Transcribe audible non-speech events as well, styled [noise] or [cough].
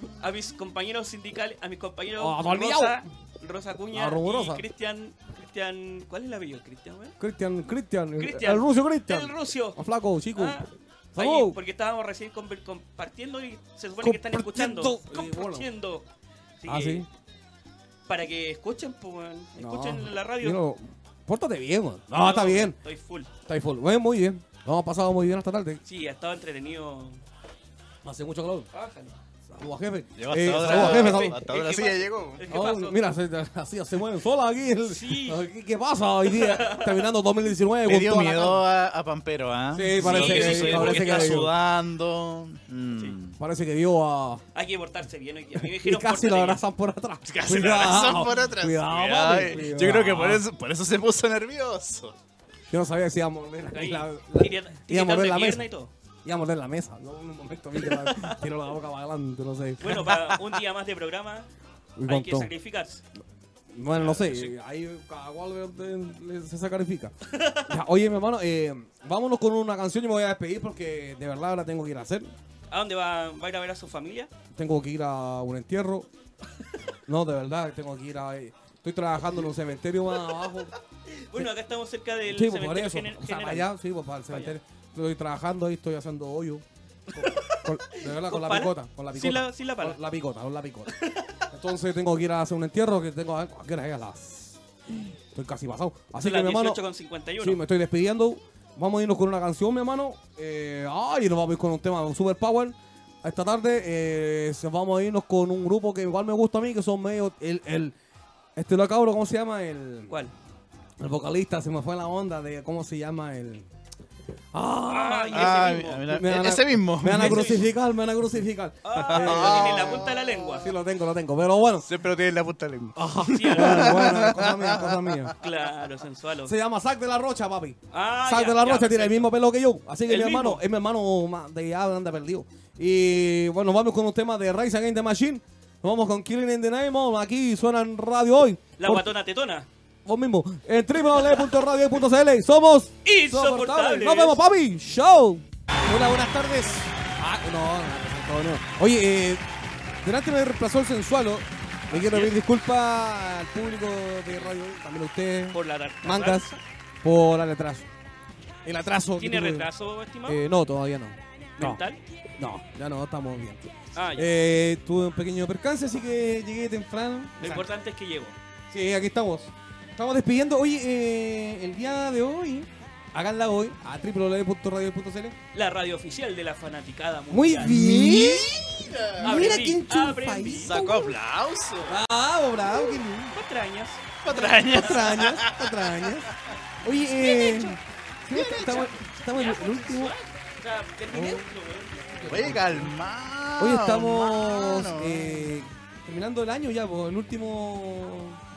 A mis compañeros sindicales, a mis compañeros Ah, dormido. Rosa, Rosa Cuña Ah, rumorosa. y Cristian. Cristian. ¿Cuál es el apellido? Cristian, weón? Cristian, Cristian. El, Cristian. el ruso Cristian. El rucio. Ah, flaco, chico. Ah, ahí, Salud. porque estábamos recién comp- compartiendo y se supone que están escuchando. Compartiendo. Compartiendo. Así Ah, que, sí. Para que escuchen, pues, weón. No, escuchen la radio. míralo. Pórtate bien, man. No, Yo está bien. Estoy full. Está ahí full. Bueno, muy bien. Lo hemos pasado muy bien esta tarde. Sí, ha estado entretenido. Hace mucho calor. Bájale. Saludos, jefe. Llegó hasta Eh, ahora. saludos, jefe. Hasta saludos. ahora Es sí que pasa- ya llegó. ¿Qué Oh, pasó? mira, se, así se mueven solas aquí. el- Sí. ¿Qué, qué pasa hoy día? Terminando 2019 Le con dio toda la miedo a, a Pampero, ¿ah? Sí, parece Sí, que- sí, parece porque que está le dio. sudando. Mm. cara. Parece que vio a. Hay que portarse bien. Hay que, a mí me Y dijeron, casi lo "Pórtate abrazan por atrás. [laughs] Casi lo abrazan por atrás. Cuidado, Cuidado, mami, eh. Yo cuidado. creo que por eso, por eso se puso nervioso. Yo no sabía si iba a morder la, bien". la- la- Ahí, tira- iba a tiritando morder la pierna mesa. y todo. Iba a morder la mesa. No, en un momento vi que la- tiró la boca para adelante, no sé. Bueno, para un día más de programa Y hay que contó. sacrificarse. Bueno, ah, no sé, ahí cada cual le- le- le- se sacrifica. Ya, oye, mi hermano, eh, vámonos con una canción y me voy a despedir porque de verdad la tengo que ir a hacer. ¿A dónde va, va a ir a ver a su familia? Tengo que ir a un entierro. No, de verdad, tengo que ir a... eh, Estoy trabajando en un cementerio más abajo. Bueno, acá estamos cerca del Sí, pues, por cementerio eso. gener- O sea, para general. allá, sí, pues para el cementerio. Estoy trabajando ahí, estoy haciendo hoyo. Con- con- de verdad, con la ¿Con pala? picota. Con la Sin picota. la- sin la pala. Con la picota, con la picota. Entonces tengo que ir a hacer un entierro que tengo a ver ¿a qué hora es? a las... Estoy casi pasado. Así Son que, las mi hermano... 18.51. Sí, me estoy despidiendo. Vamos a irnos con una canción, mi hermano. Eh, ay, nos vamos a ir con un tema de Super Power. Esta tarde eh, se- vamos a irnos con un grupo que igual me gusta a mí, que son medio. El, el, este lo cabro, ¿cómo se llama? El, ¿Cuál? el vocalista, se me fue la onda de cómo se llama el. Ah, y ese Ah, mismo. a mí la- Me van a- ese mismo. Me van a Ese crucificar, me van a crucificar. Ah, lo tiene en la punta de la lengua. Sí, lo tengo, lo tengo, pero [laughs] bueno. Siempre lo tiene en la punta de la lengua. Sí, Bueno, ¿verdad? bueno, es cosa mía, es cosa mía. Claro, sensualo. Se llama Sac de la Rocha, papi. Ah, Sac ya, de la ya, Rocha tiene el perfecto. mismo pelo que yo. Así que El mi hermano, mismo. es mi hermano ma- de ya anda perdido. Y bueno, vamos con un tema de Rise Against the Machine. Nos vamos con Killing in the Name. of. Aquí suenan radio hoy. La Por- guatona tetona. Vos mismo. En www.radio.cl. Somos Insoportables. Nos vemos, papi. Show. Hola, buenas tardes. Ah, no, no, no, no. Oye, eh, delante me reemplazó el sensualo. Me quiero pedir disculpas al público de radio, hoy, también a ustedes Por la tar- mangas tardanza. por el atraso. El atraso. ¿Tiene que tuve. retraso, estimado? Eh, no, todavía no. No, ¿Mental? no, ya no, estamos bien. Ah, ya. Eh, tuve un pequeño percance, así que llegué temprano. Lo importante es que llego. Sí, aquí estamos. Estamos despidiendo. Oye, eh, el día de hoy, háganla hoy a www.radio.cl. La radio oficial de la fanaticada Muy mundial. bien. Mira Aprendí, qué aprendí. enchufadito. Sacó aplauso. Bravo, bravo, qué lindo. Patrañas. Patraña. Patrañas, patrañas. Oye, eh, sí, estamos, estamos en el último. O sea, terminé esto, weón. Oye, calmado. Hoy estamos mano. eh, terminando el año ya, po, el último